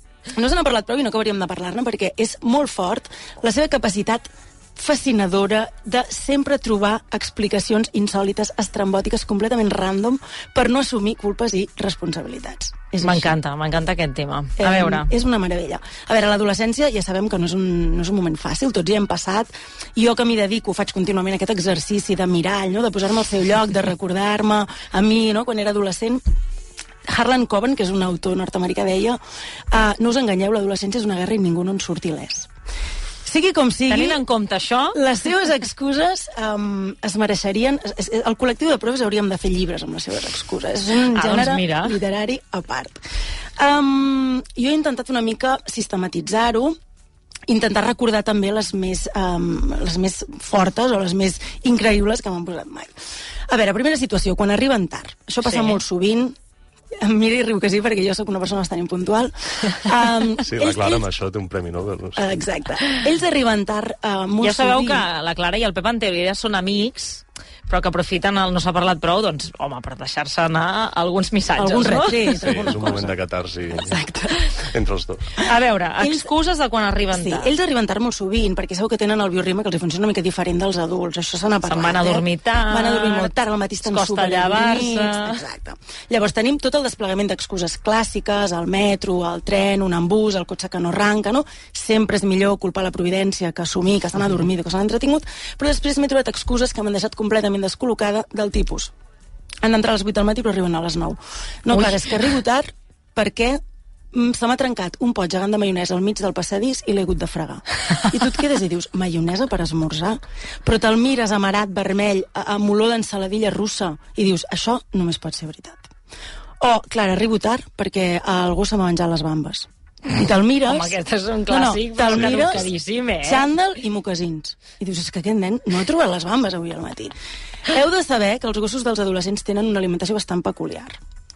No se n'ha parlat prou i no acabaríem de parlar-ne perquè és molt fort la seva capacitat fascinadora de sempre trobar explicacions insòlites, estrambòtiques, completament random, per no assumir culpes i responsabilitats. És així. M'encanta, m'encanta aquest tema. Eh, A veure... És una meravella. A veure, l'adolescència ja sabem que no és, un, no és un moment fàcil, tots hi hem passat. Jo que m'hi dedico, faig contínuament aquest exercici de mirall, no? de posar-me al seu lloc, de recordar-me a mi no? quan era adolescent. Harlan Coben, que és un autor nord-americà, deia uh, no us enganyeu, l'adolescència és una guerra i ningú no en surt il·lès. Sigui com sigui... Tenint en compte això... Les seves excuses um, es mereixerien... es- es- El col·lectiu de proves hauríem de fer llibres amb les seves excuses. És un Ah, doncs gènere mira. literari a part. Um, jo he intentat una mica sistematitzar-ho, intentar recordar també les més, um, les més fortes o les més increïbles que m'han posat mai. A veure, primera situació, quan arriben tard. Això passa Sí. sí. molt sovint, em mira i riu que sí, perquè jo sóc una persona bastant impuntual. Um, Sí, la Clara amb això té un premi Nobel. No Eh, sé. Exacte. Ells arriben tard uh, molt Ja sabeu sovint. que la Clara i el Pep en teoria són amics, però que aprofiten el no s'ha parlat prou, doncs, home, per deixar-se anar alguns missatges, Algun no? retret, Sí, és un moment de catarsi Exacte. entre els dos. A veure, Ells- excuses de quan arriben Sí, tard. ells arriben tard molt sovint, perquè sabeu que tenen el biorritme que els hi funciona una mica diferent dels adults, això se n'ha parlat. eh? van a dormir tard, Van a dormir molt tard, al matí estan costa superdormits, llevar-se. Exacte. Llavors tenim tot el desplegament d'excuses clàssiques, el metro, el tren, un embús, el cotxe que no arranca, no? Sempre és millor culpar la providència que assumir que s'han adormit o que s'han entretingut, però després m'he trobat excuses que m'han deixat completament descol·locada del tipus. Han d'entrar a les 8 del matí però arriben a les 9. No, Ui. Ui. clar, és que arribo tard perquè mm, se m'ha trencat un pot gegant de maionesa al mig del passadís i l'he hagut de fregar. I tu et quedes i dius, maionesa per esmorzar? Però te'l mires amarat, vermell, a- amb olor d'ensaladilla russa, i dius, això només pot ser veritat. O, clar, arribo tard perquè algú se m'ha menjat les bambes. I te'l mires... Home, aquest és un clàssic, però te'l mires, caducadíssim, eh? xandall i mocasins. I dius, és que aquest nen no ha trobat les bambes avui al matí. Heu de saber que els gossos dels adolescents tenen una alimentació bastant peculiar.